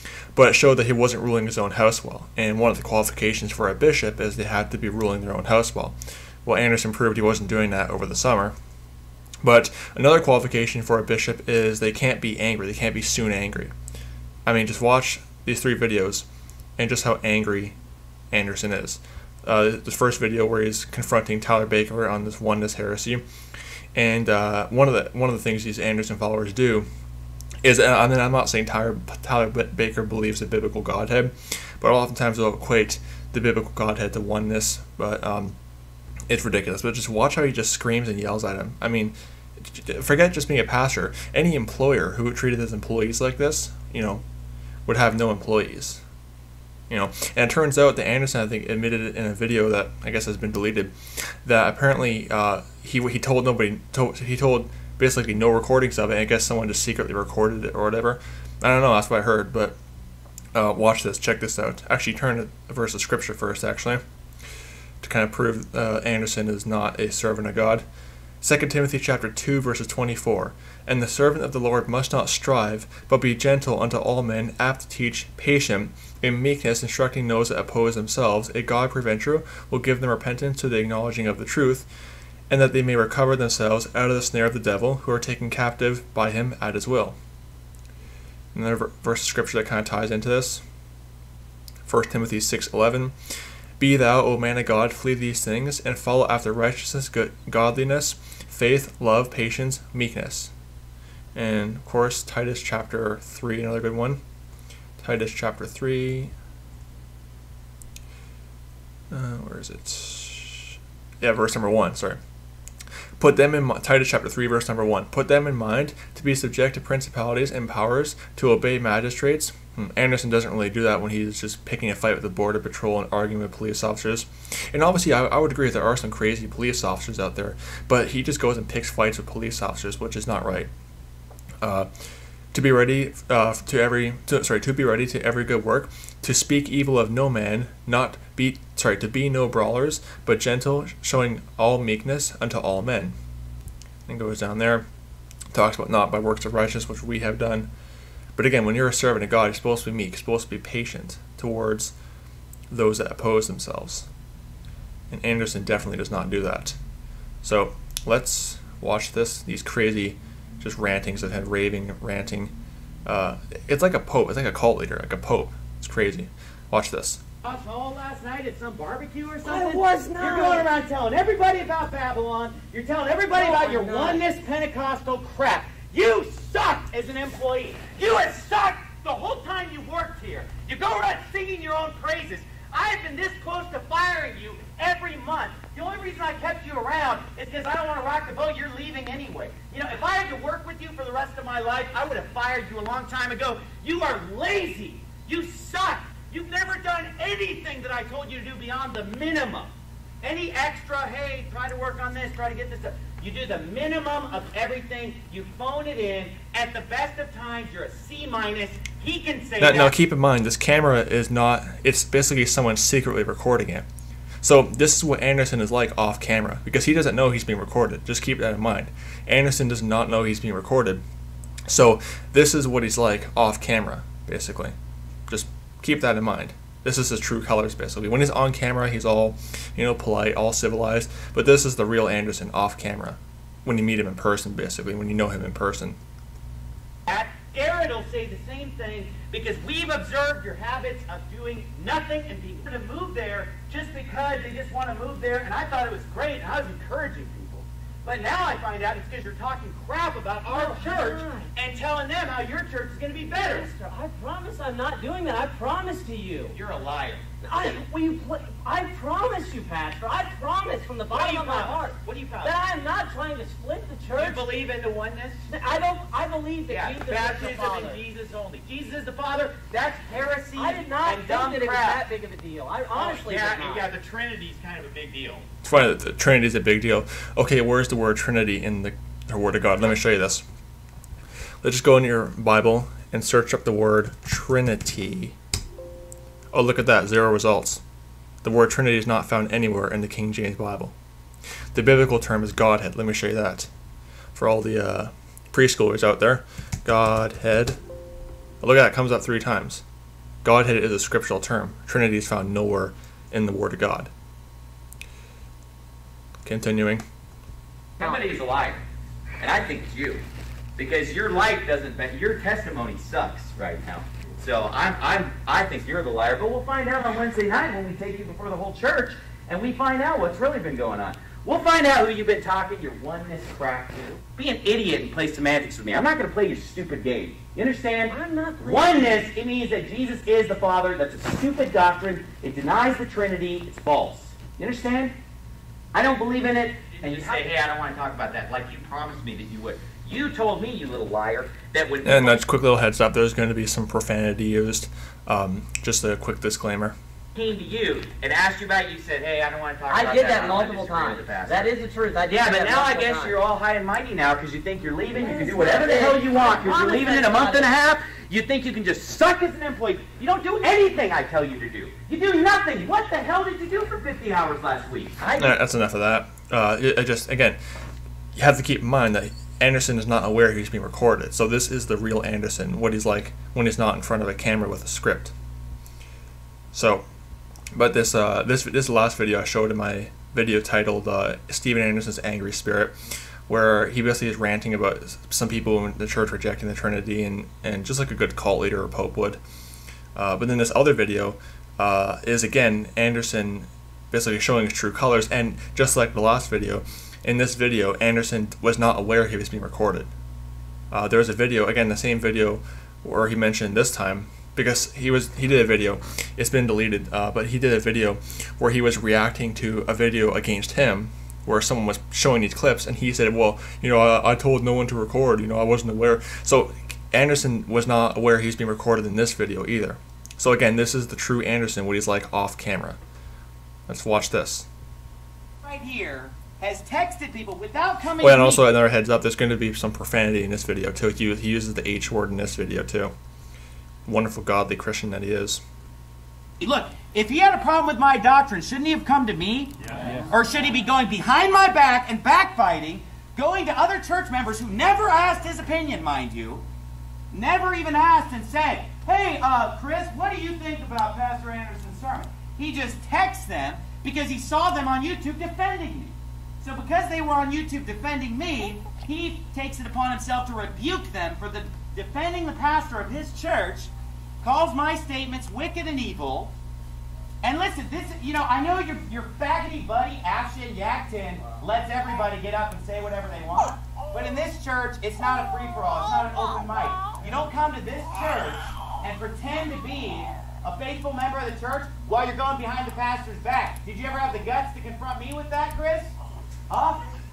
But it showed that he wasn't ruling his own house well. And one of the qualifications for a bishop is they had to be ruling their own house well. Well, Anderson proved he wasn't doing that over the summer. But another qualification for a bishop is they can't be angry. They can't be soon angry. I mean, just watch these three videos and just how angry Anderson is. Uh, the first video where he's confronting Tyler Baker on this oneness heresy, and uh, one of the one of the things these Anderson followers do is, I mean, I'm not saying Tyler Tyler Baker believes the biblical Godhead, but oftentimes they'll equate the biblical Godhead to oneness, but um, it's ridiculous. But just watch how he just screams and yells at him. I mean, forget just being a pastor. Any employer who treated his employees like this, you know, would have no employees. You know, and it turns out that Anderson, I think, admitted it in a video that I guess has been deleted, that apparently uh, he he told nobody, told, he told basically no recordings of it. I guess someone just secretly recorded it or whatever. I don't know. That's what I heard. But uh, watch this. Check this out. Actually, turn to a verse of scripture first. Actually, to kind of prove uh, Anderson is not a servant of God. 2 Timothy chapter 2 verses 24 And the servant of the Lord must not strive but be gentle unto all men apt to teach patient in meekness instructing those that oppose themselves. A God peradventure will give them repentance to the acknowledging of the truth and that they may recover themselves out of the snare of the devil who are taken captive by him at his will. Another verse of scripture that kind of ties into this. 1 Timothy 6:11 be thou, O man of God, flee these things, and follow after righteousness, good, godliness, faith, love, patience, meekness. And of course, Titus chapter 3, another good one. Titus chapter 3. Uh, where is it? Yeah, verse number 1, sorry. Put them in Titus chapter 3 verse number 1. Put them in mind to be subject to principalities and powers, to obey magistrates. Anderson doesn't really do that when he's just picking a fight with the border patrol and arguing with police officers. And obviously, I, I would agree that there are some crazy police officers out there, but he just goes and picks fights with police officers, which is not right. Uh, to be ready uh, to every to, sorry to be ready to every good work to speak evil of no man not be sorry to be no brawlers but gentle showing all meekness unto all men and goes down there talks about not by works of righteousness which we have done but again, when you're a servant of God, you're supposed to be meek, you're supposed to be patient towards those that oppose themselves. And Anderson definitely does not do that. So let's watch this. These crazy, just rantings of him, raving, ranting. Uh, it's like a pope. It's like a cult leader, like a pope. It's crazy. Watch this. All last night at some barbecue or something. I was not. You're going around telling everybody about Babylon. You're telling everybody No, about your I'm not. oneness Pentecostal crap. You sucked as an employee. You have sucked the whole time you worked here. You go around singing your own praises. I have been this close to firing you every month. The only reason I kept you around is because I don't want to rock the boat. You're leaving anyway. You know, if I had to work with you for the rest of my life, I would have fired you a long time ago. You are lazy. You suck. You've never done anything that I told you to do beyond the minimum. Any extra, hey, try to work on this, try to get this done. You do the minimum of everything. You phone it in. At the best of times, you're a C minus. He can say Now, that. now keep in mind, this camera is not, it's basically someone secretly recording it. So this is what Anderson is like off camera because he doesn't know he's being recorded. Just keep that in mind. Anderson does not know he's being recorded. So this is what he's like off camera, basically. Just keep that in mind. This is his true colors, basically. When he's on camera, he's all, you know, polite, all civilized. But this is the real Anderson off camera. When you meet him in person, basically, when you know him in person. Garrett will say the same thing because we've observed your habits of doing nothing and being to move there just because they just want to move there. And I thought it was great, and I was encouraging people. But now I find out it's because you're talking crap about our Oh, church God. and telling them how your church is going to be better. Pastor, I promise I'm not doing that. I promise to you. You're a liar. I, will you pl- I promise you, Pastor. I promise from the bottom of my heart What do you promise? that I am not trying to split the church. you believe in the oneness? I don't. I believe that Yeah, Jesus is the Father. in Jesus only. Jesus is the Father. That's heresy I did not and think dumb that it was that big of a deal. I honestly yeah, did not. yeah, the Trinity's kind of a big deal. Funny that the Trinity is a big deal. Okay, where's the word Trinity in the, the Word of God? Let me show you this. Let's just go in your Bible and search up the word Trinity. Oh, look at that, zero results. The word Trinity is not found anywhere in the King James Bible. The biblical term is Godhead. Let me show you that. For all the uh, preschoolers out there, Godhead. Oh, look at that, comes up three times. Godhead is a scriptural term. Trinity is found nowhere in the Word of God. Continuing. Somebody's a liar. And I think it's you. Because your life doesn't, your testimony sucks right now. So I'm, I'm, I think you're the liar. But we'll find out on Wednesday night when we take you before the whole church and we find out what's really been going on. We'll find out who you've been talking your oneness crap to. Be an idiot and play semantics with me. I'm not going to play your stupid game. You understand? I'm not playing. Oneness, it means that Jesus is the Father. That's a stupid doctrine. It denies the Trinity. It's false. You understand? I don't believe in it. And you say, hey, I don't want to talk about that, like you promised me that you would. You told me, you little liar, that when And that's quick little heads up. There's going to be some profanity used. Um, just a quick disclaimer. Came to you and asked you about it, you said, hey, I don't want to talk about I did that. that I don't wanna multiple times. That is the truth. I did Yeah, that but now I guess times. you're all high and mighty now because you think you're leaving. You can do whatever the hell you want because you're leaving in a month and a half. You think you can just suck as an employee. You don't do anything I tell you to do. You do nothing. What the hell did you do for 50 hours last week? I, All right, that's enough of that. Uh, it, it just again, you have to keep in mind that Anderson is not aware he's being recorded. So this is the real Anderson, what he's like when he's not in front of a camera with a script. So, but this uh, this this last video I showed in my video titled uh, "Steven Anderson's Angry Spirit," where he basically is ranting about some people in the church rejecting the Trinity and and just like a good cult leader or pope would. Uh, but then this other video uh, is again Anderson basically showing his true colors, and just like the last video, in this video Anderson was not aware he was being recorded. Uh, there was a video again, the same video where he mentioned this time because he was he did a video. It's been deleted, uh, but he did a video where he was reacting to a video against him where someone was showing these clips, and he said, "Well, you know, I, I told no one to record. You know, I wasn't aware." So Anderson was not aware he was being recorded in this video either. So again, this is the true Anderson, what he's like off camera. Let's watch this. Right here has texted people without coming. Oh, to and also another heads up, there's going to be some profanity in this video too. He, he uses the H word in this video too. Wonderful godly Christian that he is. Look, if he had a problem with my doctrine, shouldn't he have come to me? Or should he be going behind my back and backbiting, going to other church members who never asked his opinion, mind you, never even asked and said, Hey, uh, Chris, what do you think about Pastor Anderson's sermon? He just texts them because he saw them on YouTube defending me. So because they were on YouTube defending me, he takes it upon himself to rebuke them for the defending the pastor of his church, calls my statements wicked and evil. And listen, this you know, I know your your faggoty buddy Ashton Yakton lets everybody get up and say whatever they want. But in this church, it's not a free for all. It's not an open mic. You don't come to this church and pretend to be a faithful member of the church while you're going behind the pastor's back. Did you ever have the guts to confront me with that, Chris? Huh?